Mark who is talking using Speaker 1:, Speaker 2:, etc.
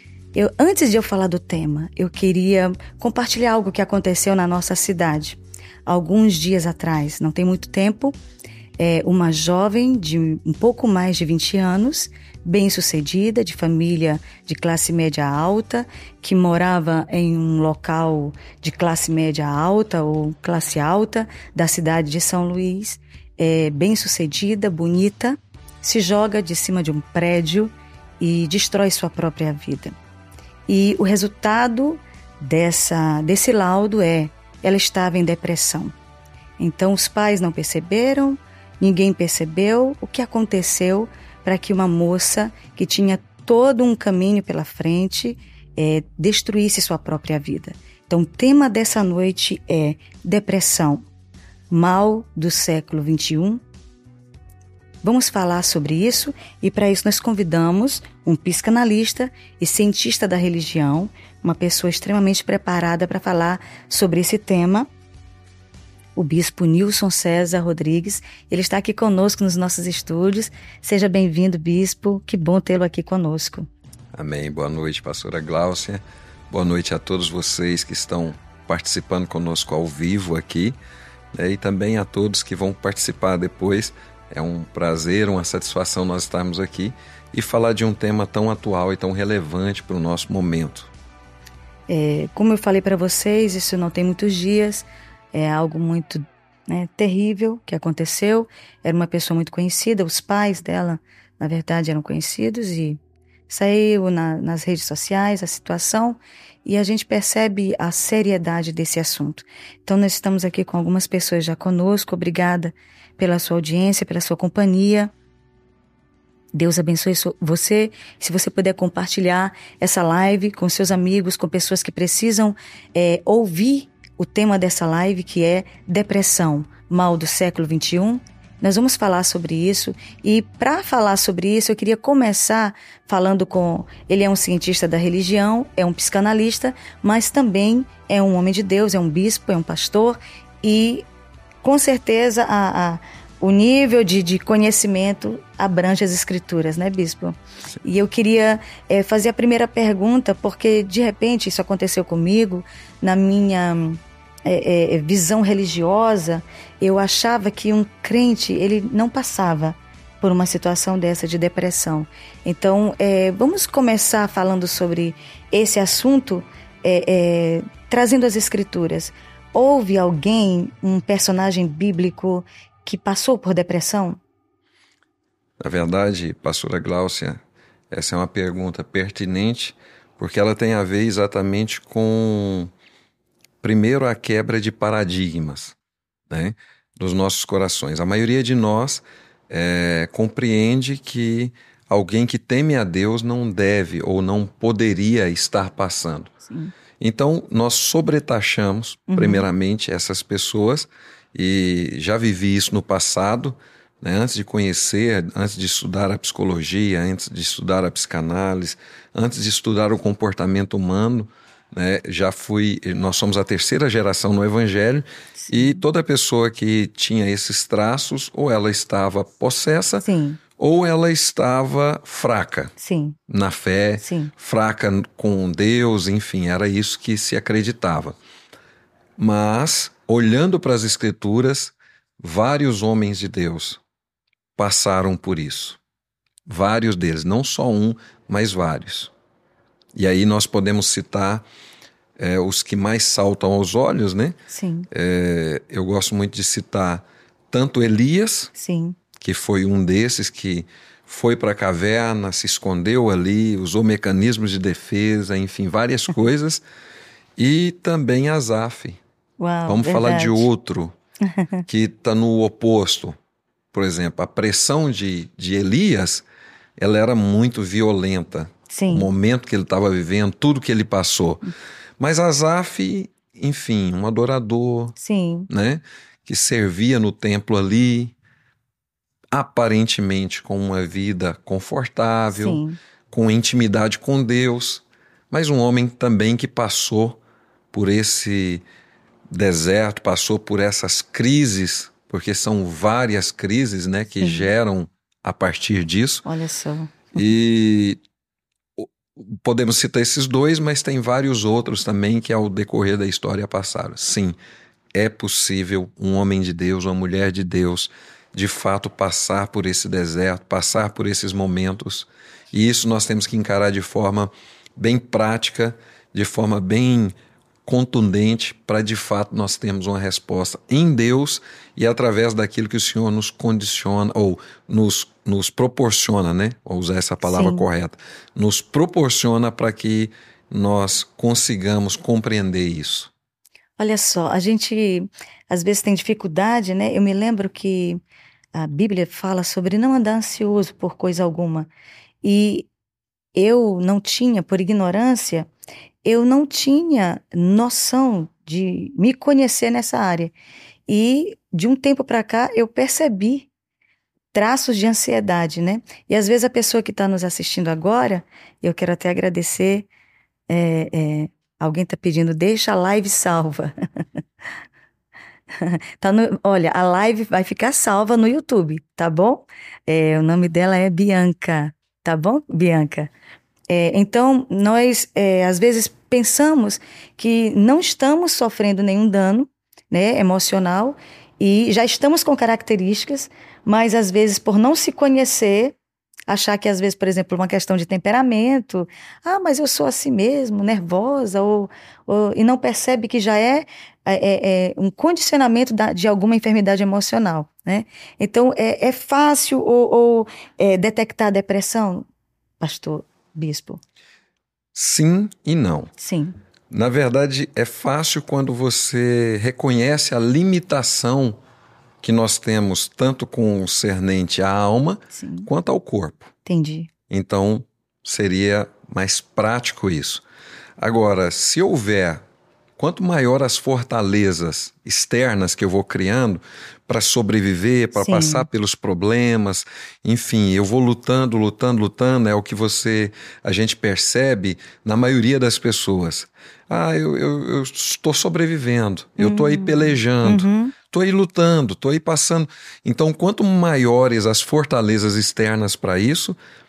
Speaker 1: Eu, antes de eu falar do tema, eu queria compartilhar algo que aconteceu na nossa cidade. Alguns dias atrás, não tem muito tempo, é uma jovem de um pouco mais de 20 anos, bem-sucedida, de família de classe média alta, que morava em um local de classe média alta ou classe alta da cidade de São Luís, é, bem-sucedida, bonita, se joga de cima de um prédio e destrói sua própria vida. E o resultado dessa desse laudo é ela estava em depressão. Então os pais não perceberam, ninguém percebeu o que aconteceu para que uma moça que tinha todo um caminho pela frente é, destruísse sua própria vida. Então, o tema dessa noite é depressão, mal do século 21 Vamos falar sobre isso e para isso nós convidamos um psicanalista e cientista da religião, uma pessoa extremamente preparada para falar sobre esse tema, o bispo Nilson César Rodrigues. Ele está aqui conosco nos nossos estúdios. Seja bem-vindo, bispo. Que bom tê-lo aqui conosco.
Speaker 2: Amém. Boa noite, pastora Gláucia. Boa noite a todos vocês que estão participando conosco ao vivo aqui né, e também a todos que vão participar depois é um prazer, uma satisfação nós estarmos aqui e falar de um tema tão atual e tão relevante para o nosso momento.
Speaker 1: É, como eu falei para vocês, isso não tem muitos dias, é algo muito né, terrível que aconteceu. Era uma pessoa muito conhecida, os pais dela, na verdade, eram conhecidos e saiu na, nas redes sociais a situação e a gente percebe a seriedade desse assunto. Então, nós estamos aqui com algumas pessoas já conosco. Obrigada pela sua audiência, pela sua companhia. Deus abençoe você. Se você puder compartilhar essa live com seus amigos, com pessoas que precisam é, ouvir o tema dessa live, que é depressão, mal do século 21. Nós vamos falar sobre isso e para falar sobre isso eu queria começar falando com ele é um cientista da religião, é um psicanalista, mas também é um homem de Deus, é um bispo, é um pastor e com certeza a, a o nível de, de, conhecimento abrange as escrituras, né, bispo? Sim. E eu queria é, fazer a primeira pergunta, porque de repente isso aconteceu comigo, na minha é, é, visão religiosa, eu achava que um crente ele não passava por uma situação dessa de depressão. Então, é, vamos começar falando sobre esse assunto, é, é, trazendo as escrituras. Houve alguém, um personagem bíblico, que passou por depressão?
Speaker 2: Na verdade, pastora Gláucia, essa é uma pergunta pertinente, porque ela tem a ver exatamente com, primeiro, a quebra de paradigmas né, nos nossos corações. A maioria de nós é, compreende que alguém que teme a Deus não deve ou não poderia estar passando. Sim. Então, nós sobretaxamos, uhum. primeiramente, essas pessoas, e já vivi isso no passado, né? antes de conhecer, antes de estudar a psicologia, antes de estudar a psicanálise, antes de estudar o comportamento humano. Né? Já fui, nós somos a terceira geração no Evangelho Sim. e toda pessoa que tinha esses traços, ou ela estava possessa, Sim ou ela estava fraca
Speaker 1: Sim.
Speaker 2: na fé, Sim. fraca com Deus, enfim, era isso que se acreditava. Mas, olhando para as Escrituras, vários homens de Deus passaram por isso. Vários deles, não só um, mas vários. E aí nós podemos citar é, os que mais saltam aos olhos, né?
Speaker 1: Sim.
Speaker 2: É, eu gosto muito de citar tanto Elias,
Speaker 1: Sim
Speaker 2: que foi um desses que foi para a caverna, se escondeu ali, usou mecanismos de defesa, enfim, várias coisas. e também Azaf.
Speaker 1: Uau,
Speaker 2: Vamos
Speaker 1: verdade.
Speaker 2: falar de outro que está no oposto. Por exemplo, a pressão de, de Elias, ela era muito violenta.
Speaker 1: Sim.
Speaker 2: O momento que ele estava vivendo, tudo que ele passou. Mas Azaf, enfim, um adorador,
Speaker 1: Sim.
Speaker 2: né? Que servia no templo ali, aparentemente com uma vida confortável, Sim. com intimidade com Deus, mas um homem também que passou por esse deserto, passou por essas crises, porque são várias crises, né, que Sim. geram a partir disso.
Speaker 1: Olha só.
Speaker 2: E podemos citar esses dois, mas tem vários outros também que ao decorrer da história passaram. Sim, é possível um homem de Deus, uma mulher de Deus, de fato passar por esse deserto, passar por esses momentos. E isso nós temos que encarar de forma bem prática, de forma bem contundente, para de fato nós termos uma resposta em Deus e através daquilo que o Senhor nos condiciona ou nos, nos proporciona, né? Vou usar essa palavra Sim. correta. Nos proporciona para que nós consigamos compreender isso.
Speaker 1: Olha só, a gente às vezes tem dificuldade, né? Eu me lembro que a Bíblia fala sobre não andar ansioso por coisa alguma. E eu não tinha, por ignorância, eu não tinha noção de me conhecer nessa área. E de um tempo para cá eu percebi traços de ansiedade, né? E às vezes a pessoa que está nos assistindo agora, eu quero até agradecer é, é, Alguém está pedindo, deixa a live salva. tá no, olha, a live vai ficar salva no YouTube, tá bom? É, o nome dela é Bianca, tá bom, Bianca? É, então, nós é, às vezes pensamos que não estamos sofrendo nenhum dano né, emocional e já estamos com características, mas às vezes por não se conhecer, achar que às vezes, por exemplo, uma questão de temperamento, ah, mas eu sou assim mesmo, nervosa, ou, ou e não percebe que já é, é, é, é um condicionamento da, de alguma enfermidade emocional, né? Então, é, é fácil ou, ou é, detectar depressão, pastor bispo?
Speaker 2: Sim e não.
Speaker 1: Sim.
Speaker 2: Na verdade, é fácil quando você reconhece a limitação que nós temos tanto com cernente à alma Sim. quanto ao corpo.
Speaker 1: Entendi.
Speaker 2: Então, seria mais prático isso. Agora, se houver, quanto maior as fortalezas externas que eu vou criando para sobreviver, para passar pelos problemas, enfim, eu vou lutando, lutando, lutando, é o que você, a gente percebe na maioria das pessoas. Ah, eu, eu, eu estou sobrevivendo, eu estou aí hum. pelejando. Uhum. Estou aí lutando, estou aí passando. Então, quanto maiores as fortalezas externas para isso,